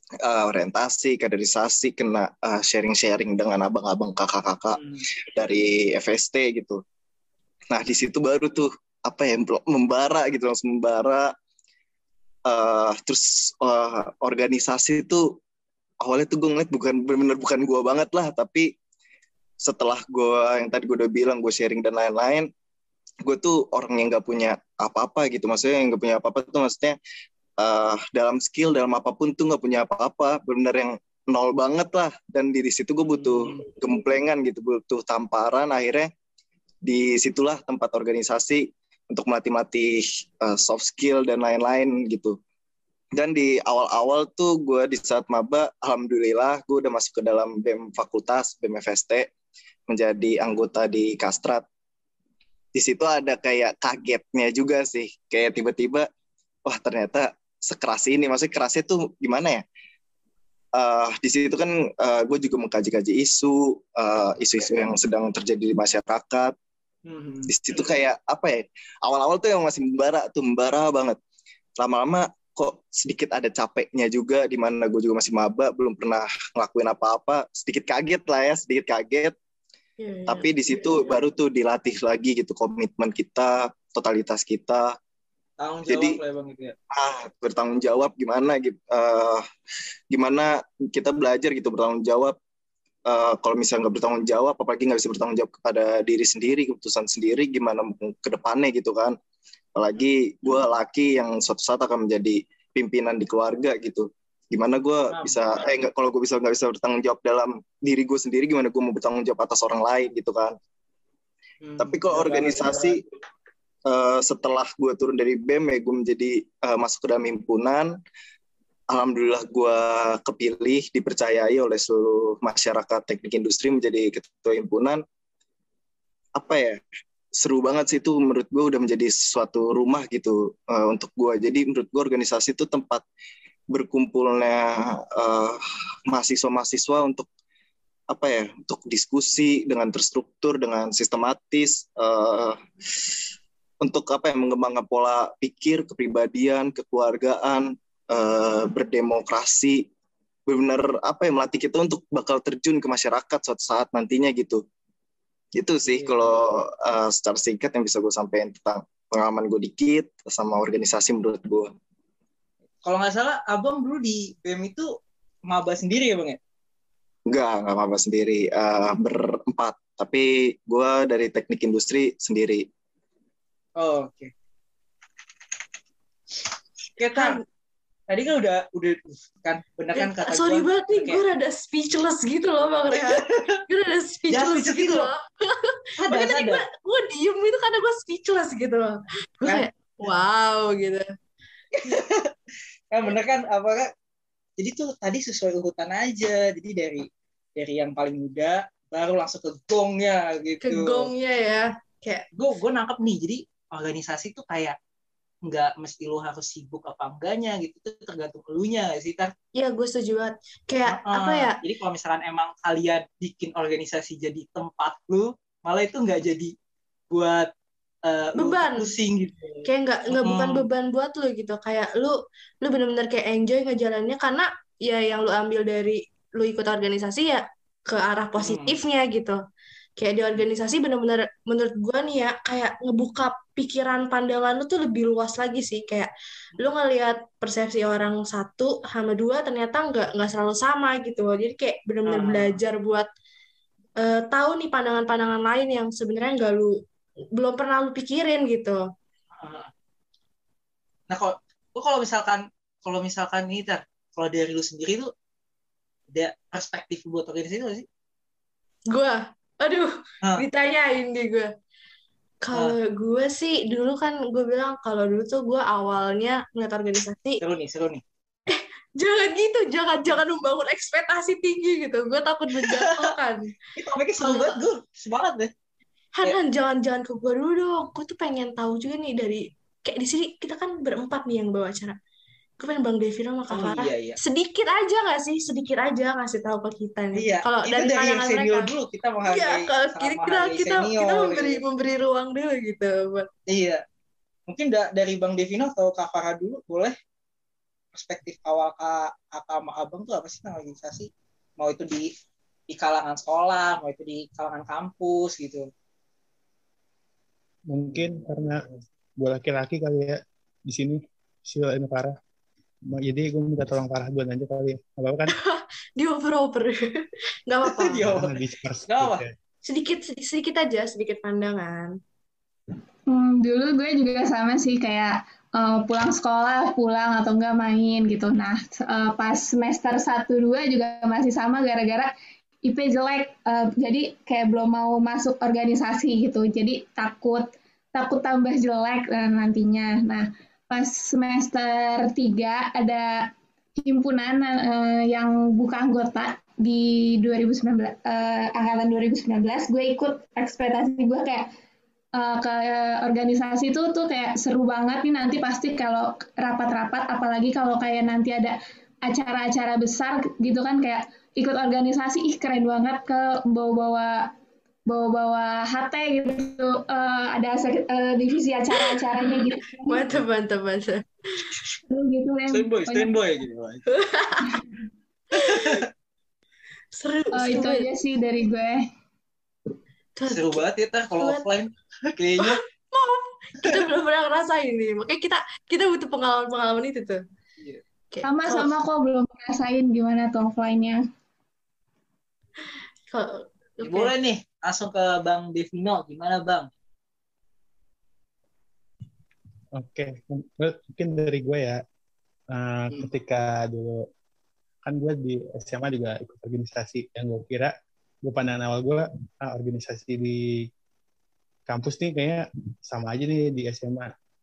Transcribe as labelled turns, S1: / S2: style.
S1: uh, orientasi, kaderisasi, kena uh, sharing-sharing dengan abang-abang kakak-kakak
S2: Hmm.
S1: dari FST gitu. Nah di situ baru tuh apa ya membara gitu langsung membara. Uh, terus uh, organisasi itu awalnya tuh gue ngeliat bukan benar-benar bukan gue banget lah, tapi setelah gue yang tadi gue udah bilang gue sharing dan lain-lain, gue tuh orang yang nggak punya apa-apa gitu, maksudnya yang nggak punya apa-apa tuh maksudnya uh, dalam skill dalam apa pun tuh nggak punya apa-apa, benar-benar yang nol banget lah. Dan di situ gue butuh gemplengan gitu, butuh tamparan. Akhirnya di situlah tempat organisasi untuk melatih-latih uh, soft skill dan lain-lain gitu. Dan di awal-awal tuh gue di saat maba, alhamdulillah gue udah masuk ke dalam BEM fakultas, BEM FST, menjadi anggota di Kastrat. Di situ ada kayak kagetnya juga sih, kayak tiba-tiba, wah ternyata sekeras ini, maksudnya kerasnya tuh gimana ya? Uh, di situ kan uh, gue juga mengkaji-kaji isu, uh, isu-isu yang sedang terjadi di masyarakat,
S2: Hmm.
S1: di situ kayak apa ya awal-awal tuh yang masih membara tuh membara banget lama-lama kok sedikit ada capeknya juga di mana gue juga masih maba belum pernah ngelakuin apa-apa sedikit kaget lah ya sedikit kaget
S3: Iya, iya.
S1: tapi di situ baru tuh dilatih lagi gitu komitmen kita totalitas kita
S2: Tanggung jawab
S1: Jadi-
S2: lah ya bang itu ya.
S1: ah bertanggung jawab gimana gitu eh, gimana kita belajar gitu bertanggung jawab Eh, kalau misalnya nggak bertanggung jawab apalagi nggak bisa bertanggung jawab kepada diri sendiri keputusan sendiri gimana ke depannya gitu kan. Apalagi gue laki yang suatu saat akan menjadi pimpinan di keluarga gitu. Gimana gue bisa eh nggak kalau gue bisa nggak bisa bertanggung jawab dalam diri gue sendiri gimana gue mau bertanggung jawab atas orang lain gitu kan.
S2: Hmm,
S1: tapi kalau organisasi eh, setelah gue turun dari BEM ya gue menjadi eh, masuk ke dalam himpunan. Alhamdulillah gue kepilih dipercayai oleh seluruh masyarakat teknik industri menjadi ketua himpunan. Apa ya seru banget sih itu menurut gue udah menjadi suatu rumah gitu eh, untuk gue. Jadi menurut gue organisasi itu tempat berkumpulnya eh, mahasiswa-mahasiswa untuk apa ya untuk diskusi dengan terstruktur dengan sistematis eh, untuk apa ya mengembangkan pola pikir kepribadian kekeluargaan eh, berdemokrasi benar apa ya melatih kita untuk bakal terjun ke masyarakat suatu saat nantinya gitu itu sih
S2: Iya.
S1: kalau eh, secara singkat yang bisa gue sampaikan tentang pengalaman gue dikit sama organisasi menurut gue
S2: Kalau nggak salah, abang dulu di BEM itu maba sendiri ya bang ya?
S1: Enggak, enggak apa-apa sendiri. Eh, berempat. Tapi gue dari teknik industri sendiri.
S2: Oh, oke. Oke, Tan. Tadi kan udah udah kan bener kan
S3: Eh,
S2: kata
S3: sorry
S2: gua,
S3: banget nih,
S2: kayak-
S3: gue rada speechless gitu loh Bang Rehan. gue rada speechless
S2: speechless
S3: gitu
S2: gitu
S3: loh. Makanya tadi gue, gue diem itu karena gue speechless gitu loh. Gue
S2: Kan?
S3: kayak, wow gitu.
S2: kan bener kan apa kan? Jadi tuh tadi sesuai urutan aja. Jadi dari dari yang paling muda baru langsung ke gongnya gitu.
S3: Ke gongnya ya. Kayak,
S2: Gue gue nangkep nih. Jadi organisasi tuh kayak nggak mesti lo harus sibuk apa enggaknya gitu itu tergantung elunya sih tar
S3: ya gue setuju banget. Kayak,
S2: Heeh.
S3: apa ya,
S2: jadi kalau misalkan emang kalian bikin organisasi jadi tempat lu malah itu nggak jadi buat lu
S3: Beban.
S2: pusing gitu
S3: kayak nggak nggak bukan
S2: Mm-mm.
S3: beban buat lu gitu kayak lu lu bener-bener kayak enjoy ngejalannya karena ya yang lu ambil dari lu ikut organisasi ya ke arah positifnya gitu kayak di organisasi bener-bener menurut gua nih ya kayak ngebuka pikiran pandangan lu tuh lebih luas lagi sih. Kayak lu ngelihat persepsi orang satu sama dua ternyata nggak nggak selalu sama gitu jadi kayak bener-bener
S2: Hmm.
S3: belajar buat eh, tahu nih pandangan-pandangan lain yang sebenarnya nggak lu belum pernah lu pikirin gitu.
S2: Heeh. nah kalau kalau misalkan kalau misalkan ini tar kalau dari lu sendiri tuh ada perspektif buat organisasi itu sih?
S3: Gue, aduh,
S2: Ah.
S3: ditanyain di gue. Kalau gue sih dulu kan gue bilang kalau dulu tuh gue awalnya ngeliat organisasi
S2: seru nih seru nih
S3: jangan gitu, jangan jangan membangun ekspektasi tinggi gitu. Gue takut menjatuhkan.
S2: ini topiknya seru banget gue semangat deh
S3: Han, Han, jangan jangan ke gue dulu dong. Gue tuh pengen tahu juga nih dari kayak di sini kita kan berempat nih yang bawa acara. Gue pengen Bang Devino sama Kak
S2: Oh,
S3: Farah.
S2: iya, iya.
S3: Sedikit aja nggak sih? Sedikit aja ngasih tahu ke kita nih.
S2: iya
S3: Kalau
S2: itu
S3: dari
S2: dari yang senior
S3: mereka.
S2: dulu kita menghargai
S3: Iya, kalau kita kita kita,
S2: senior,
S3: kita memberi
S2: gitu.
S3: memberi ruang dulu gitu buat
S2: Iya. Mungkin da- dari Bang Devino atau Kak Farah dulu boleh perspektif awal Kak Kakak sama Abang tuh apa sih tentang organisasi? Mau itu di di kalangan sekolah, mau itu di kalangan kampus gitu.
S4: Mungkin karena gue laki-laki kali ya di sini Sil ini parah. Jadi gue minta tolong parah gue aja kali ya. Gak apa-apa kan?
S3: dioper-oper. Nggak apa-apa.
S2: Dioper.
S4: Karena disperse
S2: Gak apa.
S3: Sedikit sedikit aja, sedikit pandangan.
S5: Hmm, dulu gue juga sama sih kayak eh, pulang sekolah, pulang atau enggak main gitu. Nah, eh, pas semester 1 2 juga masih sama gara-gara IP jelek. Eh, jadi kayak belum mau masuk organisasi gitu. Jadi takut takut tambah jelek eh, nantinya. Nah, pas semester 3 ada himpunan eh, yang buka anggota di 2019 eh, angkatan 2019 gue ikut ekspektasi gue kayak eh, ke organisasi itu tuh kayak seru banget nih. Nanti pasti kalau rapat-rapat apalagi kalau kayak nanti ada acara-acara besar gitu kan kayak ikut organisasi ih keren banget ke bawa-bawa bawa-bawa HT gitu Eh, ada eh, divisi acara-acaranya gitu
S3: Mantap, mantap, mantap.
S5: gitu Lem.
S2: Standby, standby gitu.
S3: Seru,
S5: eh,
S3: seru
S5: itu aja sih dari gue
S2: Seru banget ya Tar kalau offline. Kayaknya
S3: Kita belum pernah ngerasain nih. Makanya kita kita butuh pengalaman-pengalaman itu tuh.
S2: Iya.
S3: Kayak,
S5: sama-sama kok belum ngerasain gimana tuh offline-nya
S3: Kalau,
S2: Ya,
S3: oke.
S2: boleh nih langsung ke Bang Devino. Gimana Bang?
S4: Oke, mungkin dari gue ya, eh, ketika dulu kan gue di SMA juga ikut organisasi yang gue kira gue pandangan awal gue ah, organisasi di kampus nih kayaknya sama aja nih di SMA.